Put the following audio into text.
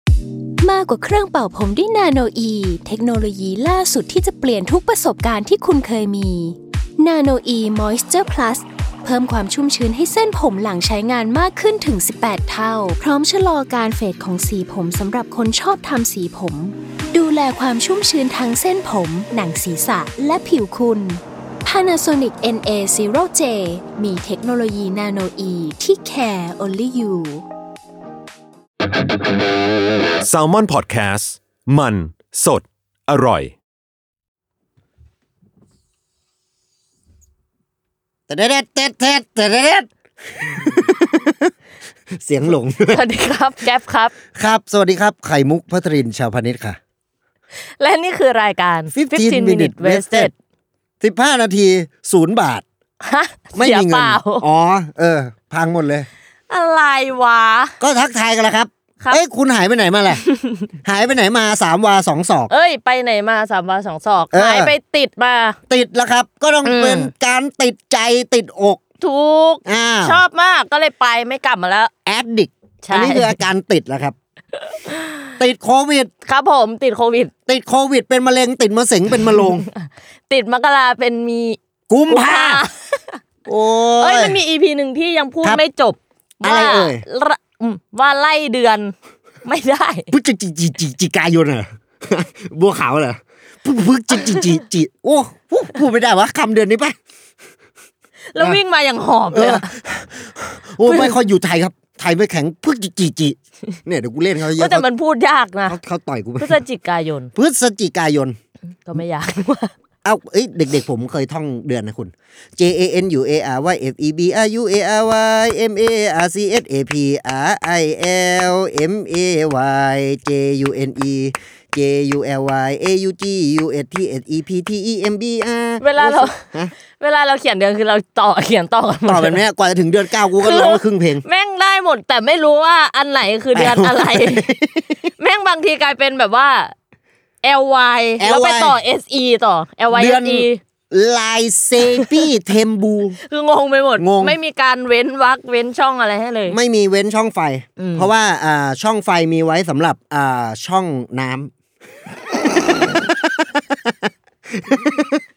มากกว่าเครื่องเป่าผมด้วยนาโนอีเทคโนโลยีล่าสุดที่จะเปลี่ยนทุกประสบการณ์ที่คุณเคยมีนาโนอีมอยส์เจอร์พลัสเพิ่มความชุ่มชื้นให้เส้นผมหลังใช้งานมากขึ้นถึง 18 เท่า พร้อมชะลอการเฟดของสีผมสำหรับคนชอบทำสีผม ดูแลความชุ่มชื้นทั้งเส้นผม หนังศีรษะและผิวคุณ Panasonic NA0J มีเทคโนโลยีนาโนอีที่ care only you แซลมอนพอดแคสต์มันสดอร่อย เต็ดเต็ดเต็ดเต็ดเต็ดเต็ดเสียงหลง สวัสดีครับ แก๊ปครับ ครับ สวัสดีครับ ไข่มุกพัทรินชาวพานิชค่ะ และนี่คือรายการ 15 minute wasted 15 นาทีศูนย์บาท ฮะ ไม่มี สีย เงิ ป น ล่า อ๋อ เออ พังหมดเลย อะไรวะ ก็ทักทายกันแล้วครับ ครับ เอ้ย คุณหายไปไหนมาแหละ หายไปไหนมาสามวาสองศอก เอ้ย ไปไหนมาสามวันสองศอก เออ หายไปติดมา ติดแล้วครับ ก็ต้อง อืม เป็นการติดใจติดอก ทุก อ้าว ชอบมากก็เลยไปไม่กลับมาแล้ว แอดดิก ใช่ อันี้คืออาการติดแล้วครับ ติดโควิด ครับผมติดโควิด ติดโควิด เป็นมะเร็ง ติดมะเส็งเป็นมะโรง ติดมกราเป็นมี กุม กุม ภา ภา โอ้ เอ้ยมันมีอีพีหนึ่งที่ยังพูด ครับ ไม่จบ อะไรเอ่ย ว่าอืมว่าไล่เดือน ไม่ได้ พฤศจิจิจิจิจิกายนเหรอ บัวขาวเหรอพฤพฤศจิจิจิจิโอ้พูดพูดไม่ได้วะคำเดือนนี้ปะ แล้ววิ่งมาอย่างหอบเลยอะ โอ้ไม่ค่อยอยู่ไทยครับ ไทยไม่แข็งพฤศจิจิจิเนี่ยเดี๋ยวกูเล่นเขาเย ก็ อะ แต่ เขา มันพูดยากนะ เขาเขาต่อยกู พฤศจิกายน พฤศจิกายน ก็ไม่ยาก ว่า เอ้าเอ้ยเด็กๆ ผมเคยท่องเดือนนะคุณ J A N U A R Y F E B R U A R Y M A R C S A P R I L M A Y J U N E J U L Y A U G U S T S E P T E M B R เวลาเรา ฮะ เวลาเราเขียนเดือนคือเราต่อเขียนต่อกันหมด ต่อแบบเนี้ยกว่าจะถึงเดือนเก้ากูก็ร้องมาครึ่งเพลง แม่งได้หมด แต่ไม่รู้ว่าอันไหนคือเดือนอะไร แม่งบางทีกลายเป็นแบบว่า L Y แล้วไปต่อ S E ต่อ L Y เดือน S E ลายเซปี้เทมบู คืองงไปหมด งง ไม่มีการเว้นวรรคเว้นช่องอะไรให้เลย ไม่มีเว้นช่องไฟ อืม เพราะว่าอ่าช่องไฟมีไว้สำหรับอ่าช่องน้ำ